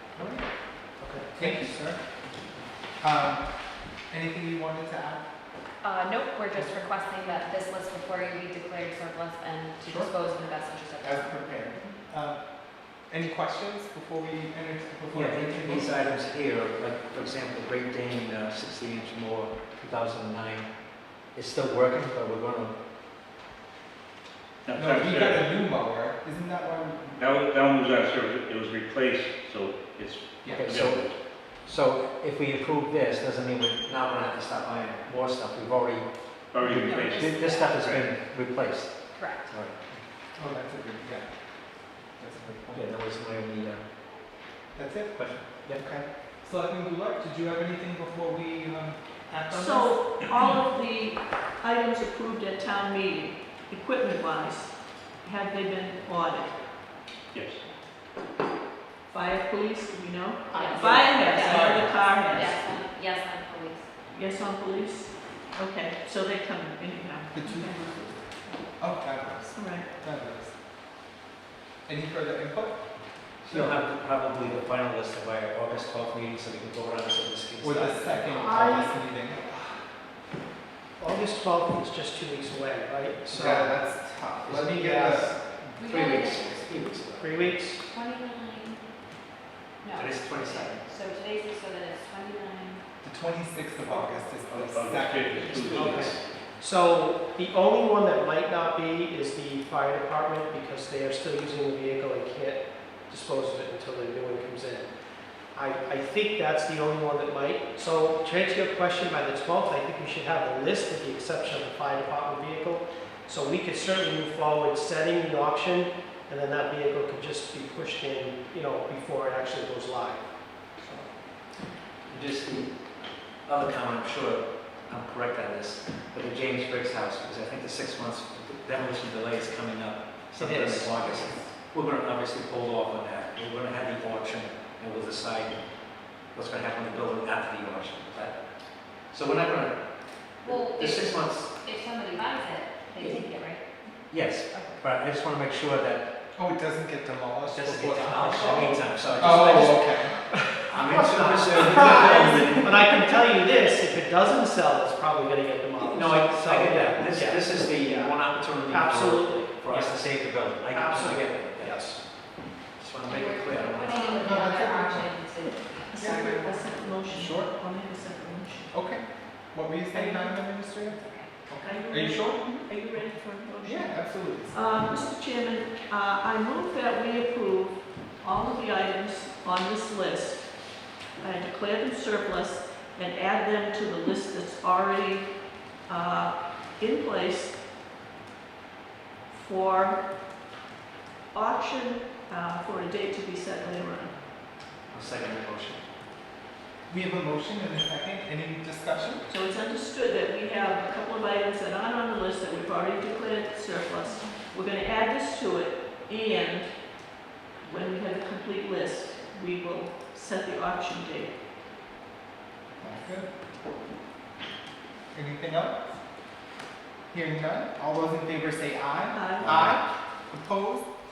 All right. Okay. Thank you, sir. Um, anything you wanted to add? Uh, nope, we're just requesting that this list before you be declared surplus and to Sure. dispose in the best interest of As the town. prepared. Um, any questions before we enter? Before Yeah, we and these introduce? items here, like, for example, Great Dane, uh, 60 inch more, 2009, it's still working, but we're gonna, No, No, we got that a new mower. Isn't that one? was, that one was out of service, it was replaced, so it's. Yeah. Okay, so- so if we approve this, doesn't mean we're not gonna have to stop buying more stuff, we've already, Already No, replaced. thi- this stuff has been replaced. Correct. All right. Oh, that's a good, yeah. That's a good point. Okay, that was my only uh, That's it? question. Yeah. Okay. Selectman Goulart, did you have anything before we um, act on this? So all of the items approved at town meeting, equipment-wise, have they been ordered? Yes. Fire, police, do we know? Yes. Fire has, I know Yes. the car has. Yes, on- yes, on police. Yes, on police? Okay, so they come anyhow. The two. Okay. Oh, fabulous, All right. fabulous. Any further input? So you'll have probably the final list by our August 12th meeting, so we can go around and see this Or the second I- August meeting? August 12th is just two weeks away, right? Yeah, So that's tough. Let me get Yes. the, We Three got it weeks, three weeks. three weeks, at Twenty-nine. No. Today's 22nd. So today's, so that it's twenty-nine. the twenty-sixth of August is the August second. 5th is two weeks. So the only one that might not be is the fire department because they are still using the vehicle and can't dispose of it until the new one comes in. I, I think that's the only one that might. So to answer your question, by the 12th, I think we should have a list with the exception of the fire department vehicle. So we could certainly move forward setting the auction and then that vehicle could just be pushed in, you know, before it actually goes live. Just the other comment, I'm sure I'm correct on this, but the James Briggs house, because I think the six months demolition delay is coming up sometime in It is. August. We're gonna obviously hold off on that. We're gonna have the auction and we'll decide what's gonna happen to the building after the auction. But- So we're not gonna, Well, the if, six months, if somebody buys it, they take it, right? yes, but I just wanna make sure that Oh, it doesn't get demolished it doesn't before get the demolished in the meantime, so I just, I just, Oh, okay. I'm in service of the building. But I can tell you this, if it doesn't sell, it's probably gonna get demolished. No, I, So, I get that. This, yeah. this is the uh, one opportunity. for- Absolutely, for us to save the building. I Absolutely. I get that. yes. Just want to make it clear. I don't We're wanna- putting in No, another that's okay. auction to. A second, a second motion. Sure. I'll make a second motion. Okay. What were you saying, Madam Administrator? Are Are you sure? Are you ready for a motion? Yeah, absolutely. Uh, Mr. Chairman, uh, I move that we approve all of the items on this list and declare them surplus and add them to the list that's already uh, in place uh, for auction uh, for a date to be set later on. I'll second the motion. We have a motion and a second. Any discussion? So it's understood that we have a couple of items that aren't on the list that we've already declared surplus. We're gonna add this to it, and when we have a complete list, we will set the auction date. That's good. Anything else? Hearing none, all those in favor say aye. Aye. Aye. Opposed?